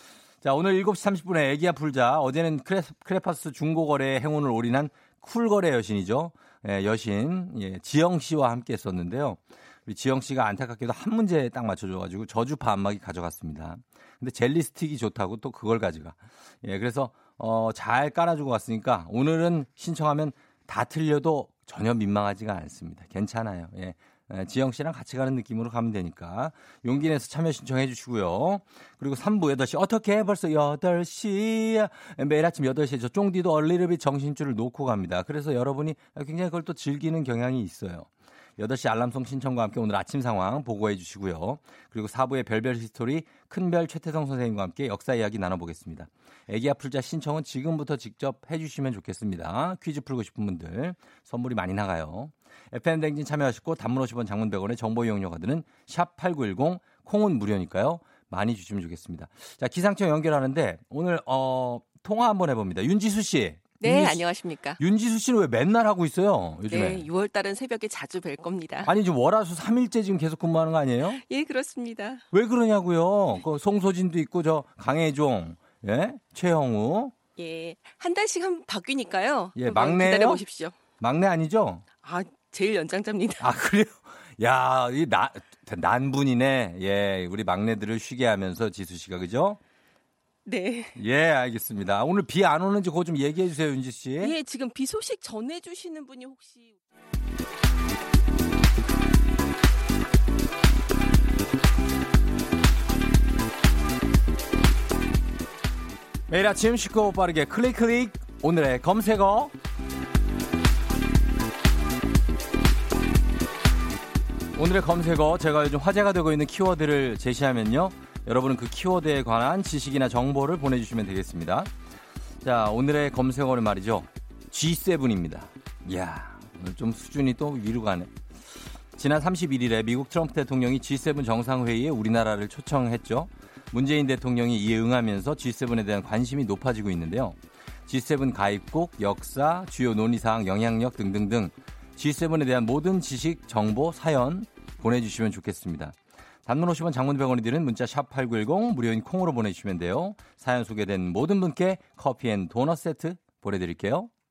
자, 오늘 7시 30분에 애기야 풀자. 어제는 크레, 크레파스 중고거래 행운을 올인한 쿨거래 여신이죠. 예, 여신, 예, 지영 씨와 함께 했었는데요. 우리 지영 씨가 안타깝게도 한 문제 딱 맞춰줘가지고 저주파 안마기 가져갔습니다. 근데 젤리 스틱이 좋다고 또 그걸 가져가. 예, 그래서, 어, 잘 깔아주고 왔으니까 오늘은 신청하면 다 틀려도 전혀 민망하지가 않습니다. 괜찮아요. 예. 예, 지영 씨랑 같이 가는 느낌으로 가면 되니까 용기 내서 참여 신청해 주시고요. 그리고 3부 8시 어떻게 벌써 8시야. 매일 아침 8시에 저 쫑디도 얼리르비 정신줄을 놓고 갑니다. 그래서 여러분이 굉장히 그걸 또 즐기는 경향이 있어요. 8시 알람송 신청과 함께 오늘 아침 상황 보고해 주시고요. 그리고 4부의 별별 히스토리 큰별 최태성 선생님과 함께 역사 이야기 나눠보겠습니다. 애기 아플자 신청은 지금부터 직접 해주시면 좋겠습니다. 퀴즈 풀고 싶은 분들 선물이 많이 나가요. FM댕진 참여하시고 단문 50원 장문 100원의 정보 이용료가 드는 샵 8910 콩은 무료니까요. 많이 주시면 좋겠습니다. 자, 기상청 연결하는데 오늘 어 통화 한번 해 봅니다. 윤지수 씨. 네, 윤지수, 안녕하십니까. 윤지수 씨는 왜 맨날 하고 있어요? 요즘에. 네, 6월 달은 새벽에 자주 뵐 겁니다. 아니, 지금 월화수 3일째 지금 계속 근무하는 거 아니에요? 예, 그렇습니다. 왜 그러냐고요? 그 송소진도 있고 저 강혜종, 예? 최영우. 예, 한 달씩 한번 바뀌니까요. 예, 막내 기다려 보십시오. 막내 아니죠? 아, 제일 연장자입니다. 아, 그래요? 야, 이 나, 난분이네. 예, 우리 막내들을 쉬게 하면서 지수 씨가 그죠? 네. 예, 알겠습니다. 오늘 비 안 오는지 그거 좀 얘기해 주세요, 윤지 씨. 예, 지금 비 소식 전해 주시는 분이 혹시 매일 아침 쉽고 빠르게 클릭 클릭 오늘의 검색어 오늘의 검색어 제가 요즘 화제가 되고 있는 키워드를 제시하면요. 여러분은 그 키워드에 관한 지식이나 정보를 보내주시면 되겠습니다. 자, 오늘의 검색어는 말이죠. G7입니다. 이야, 오늘 좀 수준이 또 위로 가네. 지난 31일에 미국 트럼프 대통령이 G7 정상회의에 우리나라를 초청했죠. 문재인 대통령이 이에 응하면서 G7에 대한 관심이 높아지고 있는데요. G7 가입국, 역사, 주요 논의사항, 영향력 등등등 G7에 대한 모든 지식, 정보, 사연 보내주시면 좋겠습니다. 단문 50원 장문 100원이 드는 문자 샵 8910 무료인 콩으로 보내주시면 돼요. 사연 소개된 모든 분께 커피 앤 도넛 세트 보내드릴게요.